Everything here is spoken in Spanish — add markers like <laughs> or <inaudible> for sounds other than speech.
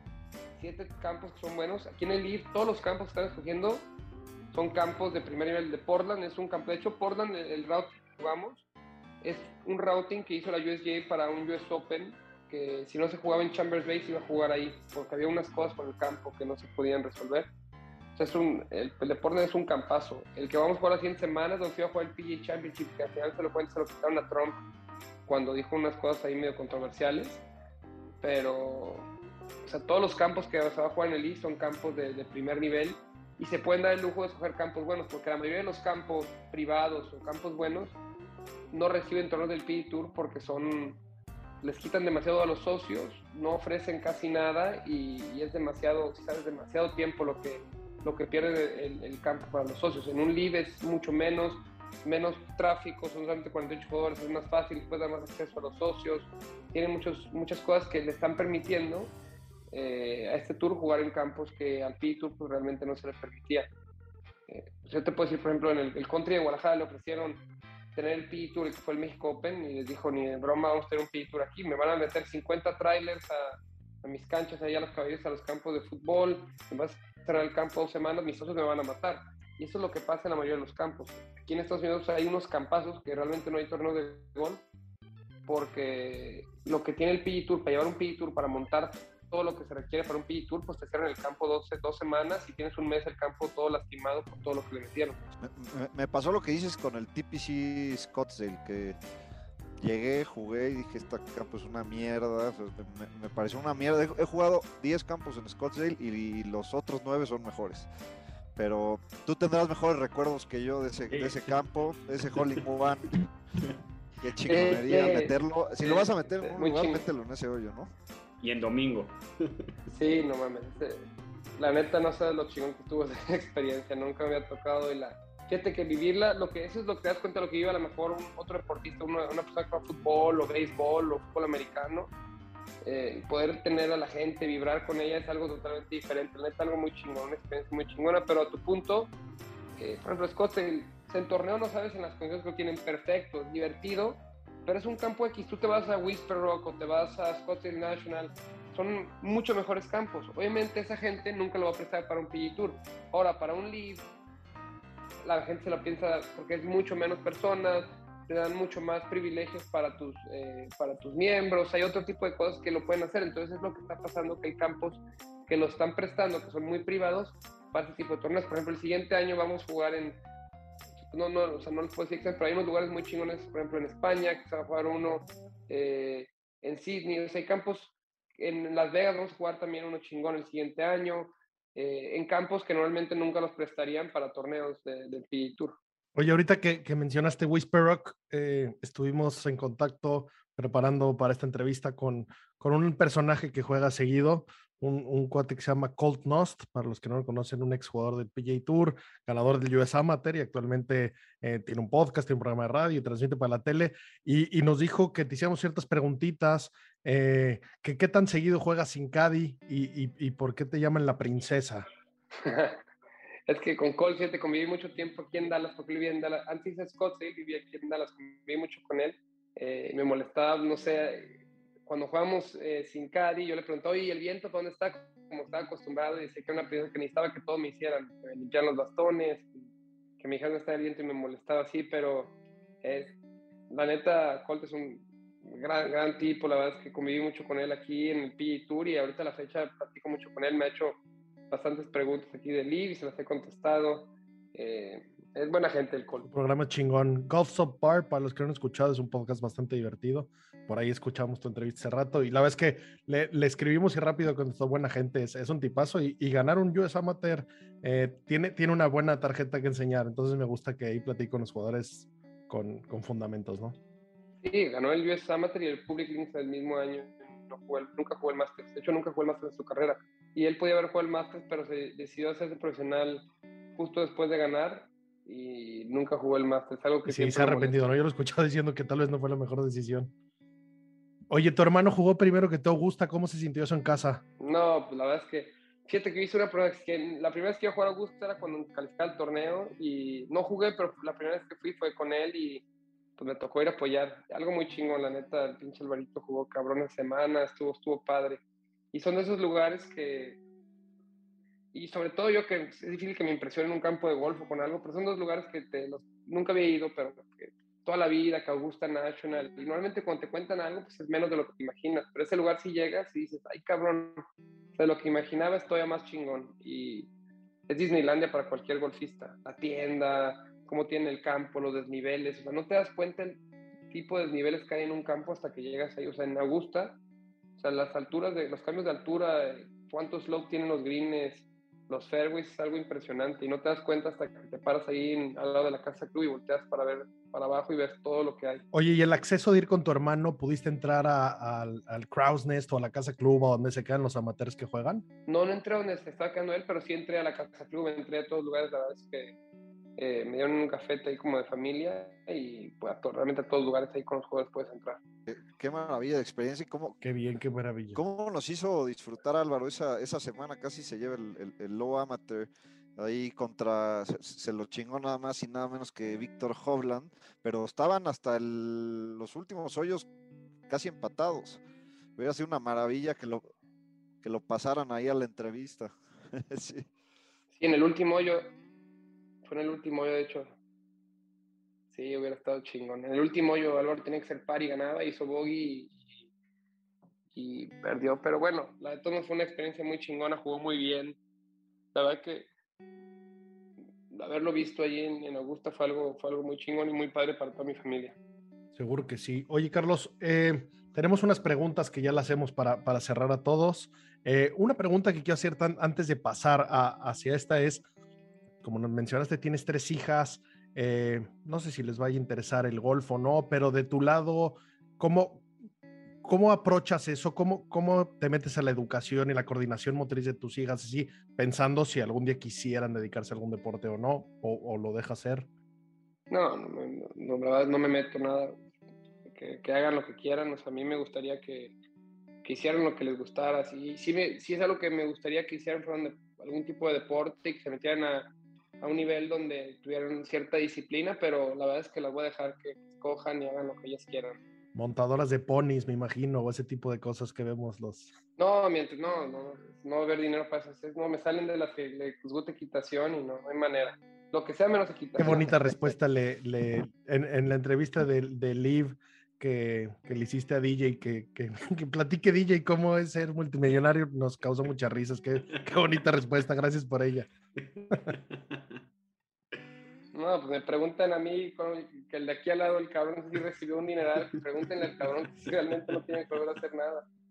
siete campos que son buenos. Aquí en el Leaf todos los campos que están escogiendo son campos de primer nivel de Portland, es un campo, de hecho Portland, el, el route que jugamos, es un routing que hizo la USGA para un US Open, que si no se jugaba en Chambers Bay se iba a jugar ahí, porque había unas cosas con el campo que no se podían resolver es un, el, el, deporte es un campazo. El que vamos a jugar las 100 semanas, donde fui a jugar el PGA Championship, que al final se lo se lo quitaron a Trump cuando dijo unas cosas ahí medio controversiales. Pero, o sea, todos los campos que se va a jugar en el East son campos de, de primer nivel y se pueden dar el lujo de escoger campos buenos, porque la mayoría de los campos privados o campos buenos no reciben torneos del PGA Tour porque son les quitan demasiado a los socios, no ofrecen casi nada y, y es demasiado, sabes, demasiado tiempo lo que, lo que pierde el, el, campo para los socios. En un live es mucho menos, menos tráfico, son solamente 48 jugadores, es más fácil, puede dar más acceso a los socios, tiene muchos, muchas cosas que le están permitiendo eh, a este tour jugar en campos que al PGA Tour pues, realmente no se les permitía. Eh, yo te puedo decir, por ejemplo, en el, el country de Guadalajara le ofrecieron tener el PGA Tour, que fue el México Open, y les dijo, ni de broma vamos a tener un PGA Tour aquí, me van a meter 50 trailers a, a mis canchas, allá a los caballeros, a los campos de fútbol, me vas a cerrar el campo dos semanas, mis socios me van a matar. Y eso es lo que pasa en la mayoría de los campos. Aquí en Estados Unidos hay unos campazos que realmente no hay torneo de golf, porque lo que tiene el PGA Tour, para llevar un PGA Tour, para montar todo lo que se requiere para un PGA Tour, pues te cierran el campo 12, dos semanas y tienes un mes el campo todo lastimado por todo lo que le metieron. Me, me pasó lo que dices con el TPC Scottsdale, que llegué, jugué y dije, este campo es una mierda, me, me pareció una mierda. He, he, jugado 10 campos en Scottsdale y, y, los otros 9 son mejores. Pero tú tendrás mejores recuerdos que yo de ese, de ese campo, de ese Holly <laughs> One. Qué chingonería eh, eh, meterlo. Si eh, lo vas a meter en un lugar, ching... mételo en ese hoyo, ¿no? Y en domingo. <laughs> Sí, no mames. La neta no sabes lo chingón que tuvo <laughs> esa experiencia, nunca me había tocado y la fíjate que vivirla, lo que eso es lo que te das cuenta lo que vive a lo mejor un, otro deportista, una, una, persona que juega fútbol o béisbol o fútbol americano, eh, poder tener a la gente, vibrar con ella es algo totalmente diferente, la neta algo muy chingón, una experiencia muy chingona, pero a tu punto, eh, por ejemplo, Scott, en torneo no sabes en las condiciones que lo tienen perfecto, divertido, pero es un campo X. Tú te vas a Whisper Rock o te vas a Scottsdale National, son mucho mejores campos. Obviamente esa gente nunca lo va a prestar para un PG Tour. Ahora, para un Live, la gente se lo piensa porque es mucho menos personas, te dan mucho más privilegios para tus, eh, para tus miembros, hay otro tipo de cosas que lo pueden hacer. Entonces es lo que está pasando que hay campos que lo están prestando, que son muy privados, para este tipo de torneos. Por ejemplo, el siguiente año vamos a jugar en no, no, o sea, no les puedo decir pero hay unos lugares muy chingones, por ejemplo en España, que se va a jugar uno, eh, en Sydney, o sea, hay campos, en Las Vegas vamos a jugar también uno chingón el siguiente año, eh, en campos que normalmente nunca los prestarían para torneos del de PGA Tour. Oye, ahorita que, que mencionaste Whisper Rock, eh, estuvimos en contacto preparando para esta entrevista con, con un personaje que juega seguido, un, un, cuate que se llama Colt Nost, para los que no lo conocen, un exjugador del PGA Tour, ganador del US Amateur y actualmente eh, tiene un podcast, tiene un programa de radio y transmite para la tele. Y, y nos dijo que te hiciéramos ciertas preguntitas, eh, que qué tan seguido juegas sin Caddy y, y, y, por qué te llaman la princesa. <laughs> es que con Colt, fíjate, conviví mucho tiempo aquí en Dallas, porque vivía en Dallas. Antes de Scott, sí, vivía aquí en Dallas, conviví mucho con él. Eh, me molestaba, no sé, cuando jugamos eh, sin Caddy, yo le pregunté, oye, ¿el viento dónde está? Como estaba acostumbrado, y decía que era una pieza que necesitaba que todo me hicieran, que me limpiaran los bastones, que me dijeran dónde está el viento y me molestaba así, pero la neta, Colt es un gran, gran tipo, la verdad es que conviví mucho con él aquí en el PG Tour y ahorita a la fecha platico mucho con él, me ha hecho bastantes preguntas aquí de Liv y se las he contestado. Eh, es buena gente el Col. Programa chingón. Golf Subpar, para los que no han escuchado, es un podcast bastante divertido. Por ahí escuchamos tu entrevista hace rato y la verdad es que le, le escribimos y rápido contestó buena gente. Es, es un tipazo y, y, ganar un US Amateur eh, tiene, tiene una buena tarjeta que enseñar. Entonces me gusta que ahí platique con los jugadores con, con fundamentos, ¿no? Sí, ganó el US Amateur y el Public Links del mismo año. No jugó el, nunca jugó el Masters. De hecho, nunca jugó el Masters en su carrera. Y él podía haber jugado el Masters, pero se decidió hacerse profesional justo después de ganar y nunca jugó el Masters. Algo que sí, se ha arrepentido, ¿no? Yo lo he escuchado diciendo que tal vez no fue la mejor decisión. Oye, tu hermano jugó primero que te Augusta, ¿cómo se sintió eso en casa? No, pues la verdad es que, fíjate que hice una prueba, que la primera vez que iba a jugar a era cuando calificaba el torneo y no jugué, pero la primera vez que fui fue con él y pues me tocó ir a apoyar. Algo muy chingón, la neta, el pinche Alvarito jugó cabrón en semana, estuvo, estuvo padre. Y son de esos lugares que, y sobre todo yo que es difícil que me impresione en un campo de golf o con algo, pero son dos lugares que te, los, nunca había ido, pero toda la vida, que Augusta National, y normalmente cuando te cuentan algo, pues es menos de lo que te imaginas, pero ese lugar si llegas y dices, ay cabrón, de lo que imaginaba es todavía más chingón, y es Disneylandia para cualquier golfista. La tienda, cómo tiene el campo, los desniveles, o sea, no te das cuenta el tipo de desniveles que hay en un campo hasta que llegas ahí, o sea, en Augusta, o sea, las alturas, de los cambios de altura, eh, cuántos slope tienen los greens, los fairways, es algo impresionante y no te das cuenta hasta que te paras ahí en- al lado de la casa club y volteas para ver para abajo y ves todo lo que hay. Oye, ¿y el acceso de ir con tu hermano? ¿Pudiste entrar a- al, al Crow's Nest o a la casa club o donde se quedan los amateurs que juegan? No, no entré donde se estaba quedando él, pero sí entré a la casa club, entré a todos los lugares, la verdad es que eh, me dieron un cafete ahí como de familia y pues, a to- realmente a todos los lugares ahí con los jugadores puedes entrar. Qué, qué maravilla de experiencia y cómo, Qué bien, qué maravilla. cómo nos hizo disfrutar Álvaro esa, esa semana. Casi se lleva el, el- el low amateur ahí contra, se, se lo chingó nada más y nada menos que Víctor Hovland, pero estaban hasta el- los últimos hoyos casi empatados. Hubiera sido una maravilla que lo, que lo pasaran ahí a la entrevista. <laughs> sí. Sí, en el último hoyo, en el último hoyo de hecho. Sí, hubiera estado chingón. En el último hoyo Álvaro tenía que ser par y ganaba, hizo bogey y, perdió. Pero bueno, la de todos fue una experiencia muy chingona, jugó muy bien. La verdad que haberlo visto allí en, en Augusta fue algo, fue algo muy chingón y muy padre para toda mi familia. Seguro que sí. Oye, Carlos, eh, tenemos unas preguntas que ya las hacemos para, para cerrar a todos. Eh, una pregunta que quiero hacer tan- antes de pasar a- hacia esta es, como nos mencionaste, tienes tres hijas. eh, no sé si les vaya a interesar el golf o no, pero de tu lado, ¿cómo, cómo aprochas eso? ¿Cómo, ¿Cómo te metes a la educación y la coordinación motriz de tus hijas? Así, pensando si algún día quisieran dedicarse a algún deporte o no, o, lo deja hacer. No, no, no, la verdad no me meto nada. Que, que hagan lo que quieran. A mí me gustaría que, que hicieran lo que les gustara. Sí, sí, sí es algo que me gustaría que hicieran algún tipo de deporte y que se metieran a, a un nivel donde tuvieran cierta disciplina, pero la verdad es que las voy a dejar que escojan y hagan lo que ellas quieran. Montadoras de ponis, me imagino, o ese tipo de cosas que vemos los... No, mientras no, no, no va a haber dinero para eso. No, me salen de las que les gusta equitación y no, no hay manera. Lo que sea menos Qué equitación. bonita respuesta le, le- en, en la entrevista de, de Liv que, que le hiciste a DJ, que, que, <laughs> que platique DJ cómo es ser multimillonario, nos causó muchas risas. Qué, qué bonita respuesta, gracias por ella. <laughs> No, pues me preguntan a mí, que el de aquí al lado, el cabrón, si recibió un dineral, pregúntenle al cabrón si realmente no tiene que volver a hacer nada.